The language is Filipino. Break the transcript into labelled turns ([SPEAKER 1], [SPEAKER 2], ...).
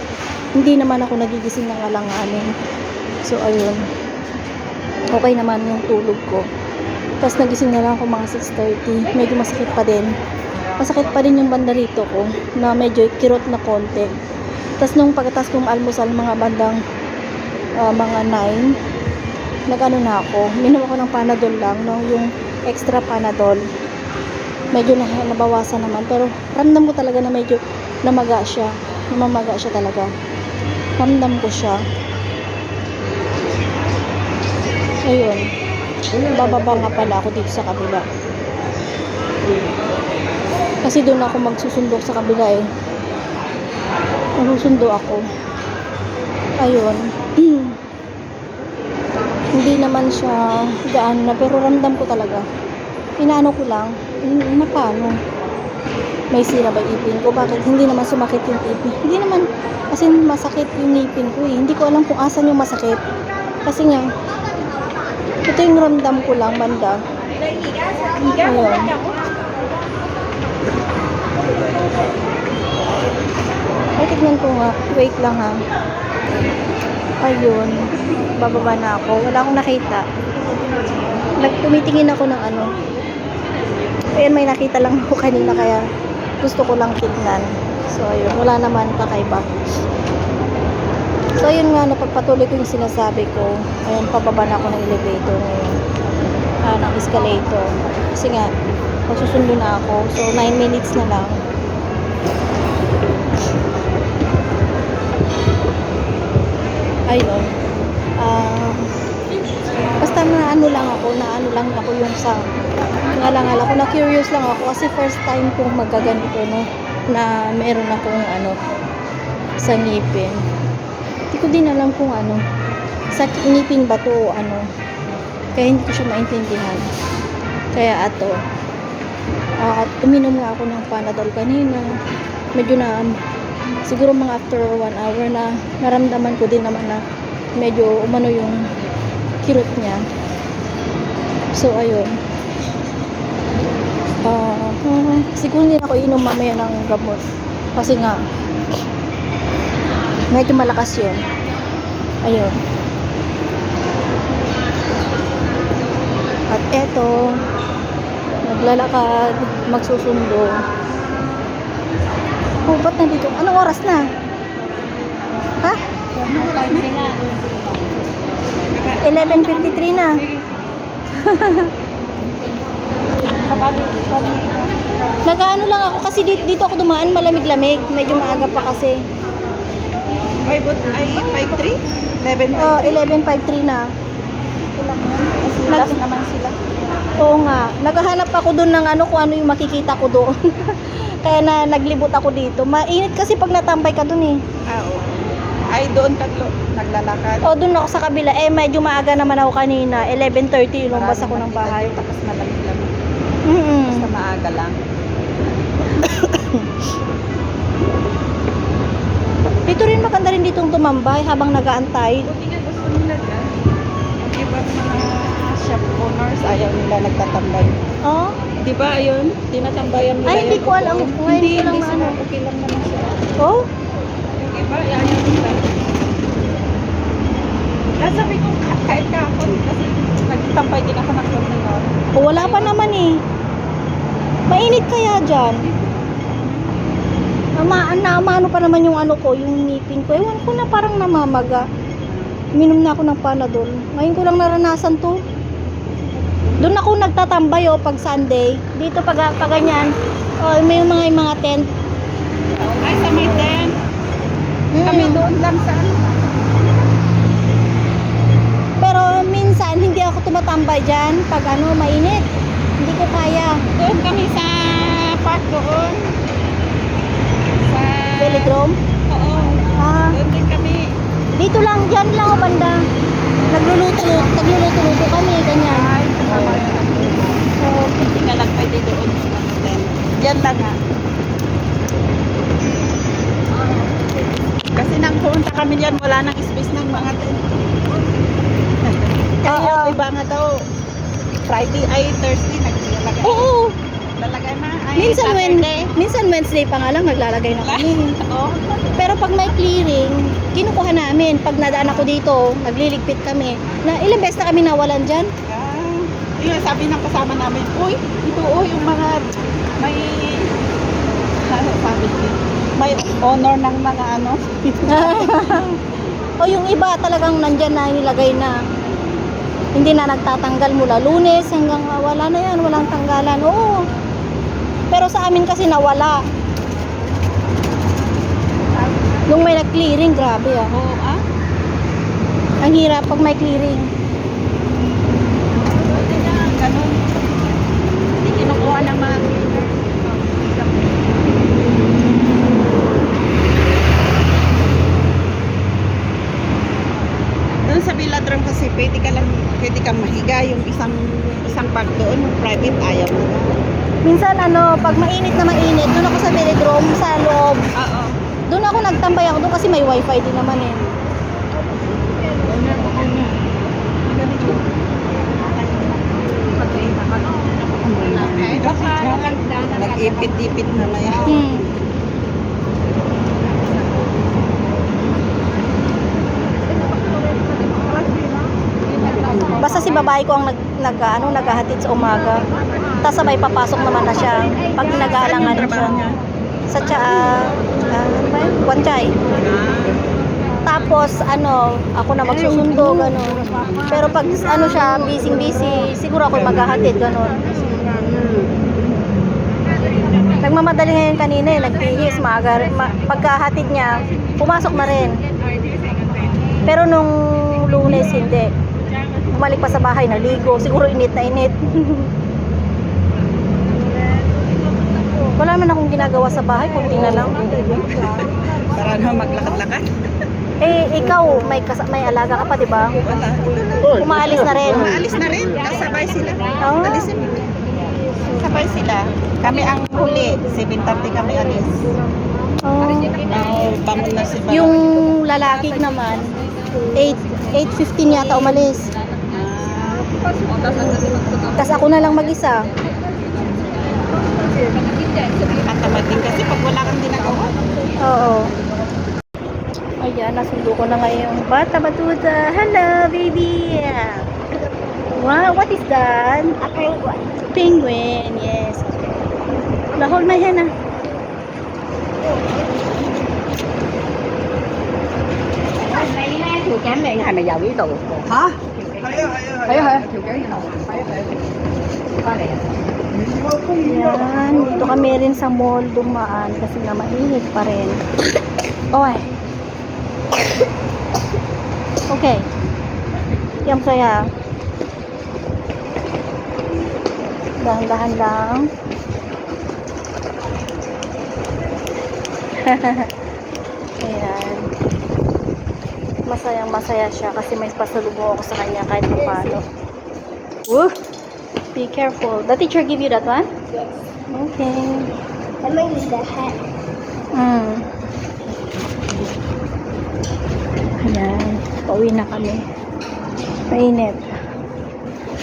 [SPEAKER 1] hindi naman ako nagigising ng alanganin so ayun. Okay naman yung tulog ko. Tapos nagising na lang ako mga 6.30 medyo masakit pa din. Masakit pa din yung banda rito ko na medyo kirot na konti. Tapos nung pagkatas kong almusal mga bandang ah, mga 9 nag-ano na ako minom ako ng panadol lang no? yung extra panadol medyo na, nabawasan naman pero ramdam ko talaga na medyo namaga siya namamaga siya talaga ramdam ko siya Ayun. Bababa nga pala ako dito sa kabila. Kasi doon ako magsusundo sa kabila eh. Magsusundo ako. Ayun. Hindi naman siya gaan na pero ramdam ko talaga. Inaano ko lang, mm, na paano? May sira ba ipin ko? Bakit hindi naman sumakit yung ipin? Hindi naman, kasi masakit yung ngipin ko eh. Hindi ko alam kung asan yung masakit. Kasi nga, ito yung ramdam ko lang, banda. Ayun. Ay, tignan ko nga. Wait lang ha. Ayun. Bababa na ako. Wala akong nakita. Nag tumitingin ako ng ano. Ayan, may nakita lang ako kanina kaya gusto ko lang tignan. So, ayun. Wala naman kakaiba. So, ayun nga, napagpatuloy ko yung sinasabi ko. Ayun, pababa na ako ng elevator ngayon. Ah, ng escalator. Kasi nga, magsusundo na ako. So, 9 minutes na lang. Ayun. Ah, basta na ano lang ako, na ano lang ako yung sa ngalangal ako, na curious lang ako kasi first time kong magaganito, no, na meron akong ano, sa ngipin. Hindi ko din alam kung ano, sa ngipin ba to ano, kaya hindi ko siya maintindihan. Kaya ato, at uminom nga ako ng Panadol kanina, medyo na, siguro mga after one hour na naramdaman ko din naman na medyo umano yung kirot niya. So, ayun. Ah, ah, siguro hindi ako inom mamaya ng gamot. Kasi nga, medyo malakas yun. Ayun. At eto, naglalakad, magsusundo. Oh, ba't nandito? Anong oras na? Ha? 11.53 na. Nagaano lang ako kasi dito, dito ako dumaan malamig-lamig. Medyo maaga pa kasi.
[SPEAKER 2] Ay, but, ay, 5-3? 11
[SPEAKER 1] Oh, 11.53 na.
[SPEAKER 2] Last naman sila.
[SPEAKER 1] Oo nga. Naghahanap ako doon ng ano kung ano yung makikita ko doon. Kaya na naglibot ako dito. Mainit kasi pag natambay ka doon eh.
[SPEAKER 2] Ah, oo. Ay, doon tatlo. Naglalakad.
[SPEAKER 1] O doon ako sa kabila. Eh medyo maaga naman ako kanina. 11.30 lumabas ako ng bahay.
[SPEAKER 2] Tapos malamig-lamig.
[SPEAKER 1] Mm
[SPEAKER 2] Basta maaga lang.
[SPEAKER 1] Dito rin maganda rin ditong tumambay habang nagaantay.
[SPEAKER 2] Buti nga gusto nila dyan. Ang iba mga shop owners, ayaw nila nagtatambay.
[SPEAKER 1] Oh?
[SPEAKER 2] Di ba, ayun? Tinatambayan nila
[SPEAKER 1] Ay, hindi ko alam. Ngayon
[SPEAKER 2] Hindi,
[SPEAKER 1] ko lang
[SPEAKER 2] hindi sila.
[SPEAKER 1] ano.
[SPEAKER 2] Okay lang naman sila.
[SPEAKER 1] Oh?
[SPEAKER 2] Yung iba, ayaw nila. Kaya sabi ko, kahit kahapon, kasi nagtambay din ako ng konting oras.
[SPEAKER 1] O, wala pa naman eh. Mainit kaya dyan. Ama, naamano pa naman yung ano ko, yung ngipin ko. Ewan ko na parang namamaga. Minom na ako ng Panadol. Ngayon ko lang naranasan to. Doon ako nagtatambay oh, pag Sunday. Dito pag, pag ganyan. Oh, may mga yung mga tent.
[SPEAKER 2] Ay, sa may tent.
[SPEAKER 1] Mm.
[SPEAKER 2] Kami doon lang sa ano.
[SPEAKER 1] Pero minsan hindi ako tumatambay dyan pag ano, mainit. Hindi ko kaya.
[SPEAKER 2] Doon kami sa park doon. Sa...
[SPEAKER 1] Velodrome.
[SPEAKER 2] Oo.
[SPEAKER 1] Ah,
[SPEAKER 2] Doon din kami.
[SPEAKER 1] dito lang, dyan lang ako banda. Nagluluto, nagluluto-luto kami, ganyan.
[SPEAKER 2] Ay, kasama ka kami.
[SPEAKER 1] So,
[SPEAKER 2] Hindi nga lang pwede doon sa ano, tent. Yan lang nga. Kasi nang pumunta kami yan, wala nang space ng mga tent. Kaya
[SPEAKER 1] Oo.
[SPEAKER 2] yung iba nga daw, Friday ay Thursday, naglalagay.
[SPEAKER 1] oo,
[SPEAKER 2] Lalagay na. Ay,
[SPEAKER 1] minsan, when,
[SPEAKER 2] Saturday.
[SPEAKER 1] minsan Wednesday pa nga lang naglalagay na kami.
[SPEAKER 2] Oo.
[SPEAKER 1] Pero pag may clearing, kinukuha namin. Pag nadaan ako dito, nagliligpit kami. Na ilang beses na kami nawalan dyan.
[SPEAKER 2] Ah, yun sabi ng kasama namin, uy, ito oh, yung mga may ano sabi may honor ng mga ano.
[SPEAKER 1] o yung iba talagang nandyan na nilagay na. Hindi na nagtatanggal mula lunes hanggang wala na yan, walang tanggalan. Oo. Pero sa amin kasi nawala. Nung may nag-clearing, grabe ah.
[SPEAKER 2] Oo, ah.
[SPEAKER 1] Ang hirap pag may clearing.
[SPEAKER 2] Kasi pwede ka lang, pwede kang mahiga yung isang isang bag doon, yung private ayaw mo.
[SPEAKER 1] Minsan ano, pag mainit na mainit, doon ako sa velodrome sa loob.
[SPEAKER 2] Oo.
[SPEAKER 1] Doon ako nagtambay ako doon kasi may wifi din naman eh.
[SPEAKER 2] Nag-ipit-ipit na na yan.
[SPEAKER 1] Hmm. Basta si babae ko ang nag, nag ano, naghahatid sa umaga. Tapos sabay papasok naman na siya pag nag-aalangan siya. Sa tsa, ah, ano ba yun? Wanchay. Tapos ano, ako na magsusundo gano'n. Pero pag ano siya, busy-busy, siguro ako maghahatid gano'n. Nagmamadali ngayon kanina eh, nagbihis, maaga, ma, pagkahatid niya, pumasok na rin. Pero nung lunes, hindi. Bumalik pa sa bahay, naligo, siguro init na init. Wala man akong ginagawa sa bahay, kunti na lang.
[SPEAKER 2] Para na maglakad-lakad.
[SPEAKER 1] Eh, ikaw, may, kas- may alaga ka pa, di ba?
[SPEAKER 2] Wala.
[SPEAKER 1] Umaalis na rin.
[SPEAKER 2] Umaalis na rin. Kasabay sila.
[SPEAKER 1] Oh.
[SPEAKER 2] Alisin mo. Sabay sila. Kami ang huli. 7.30 kami alis.
[SPEAKER 1] Oh.
[SPEAKER 2] Oh, bangon na si Barang.
[SPEAKER 1] Yung lalaki naman, 8, 8.15 yata umalis. Tapos ako na lang mag-isa.
[SPEAKER 2] Nakatamad din kasi pag wala kang ginagawa.
[SPEAKER 1] Oo. Ayan, nasundo ko na ngayon. Bata Batuta. Hello, baby. Wow, what is that? A penguin. Penguin, yes. Now hold my hand. Ah.
[SPEAKER 3] Cái? Haya, haya, haya. Haya, haya.
[SPEAKER 1] Ayan, dito kami rin sa mall dumaan kasi nga mainit pa rin. Okay. Okay. Yam saya. Dahan-dahan lang. Hahaha. Masayang masaya siya kasi may pasalubong ako sa kanya kahit pa paano. Woo! Be careful. The teacher give you that one?
[SPEAKER 3] Yes.
[SPEAKER 1] Okay.
[SPEAKER 3] I'm to use the hat.
[SPEAKER 1] Mm. Ayan. Pauwi na kami. Mainit.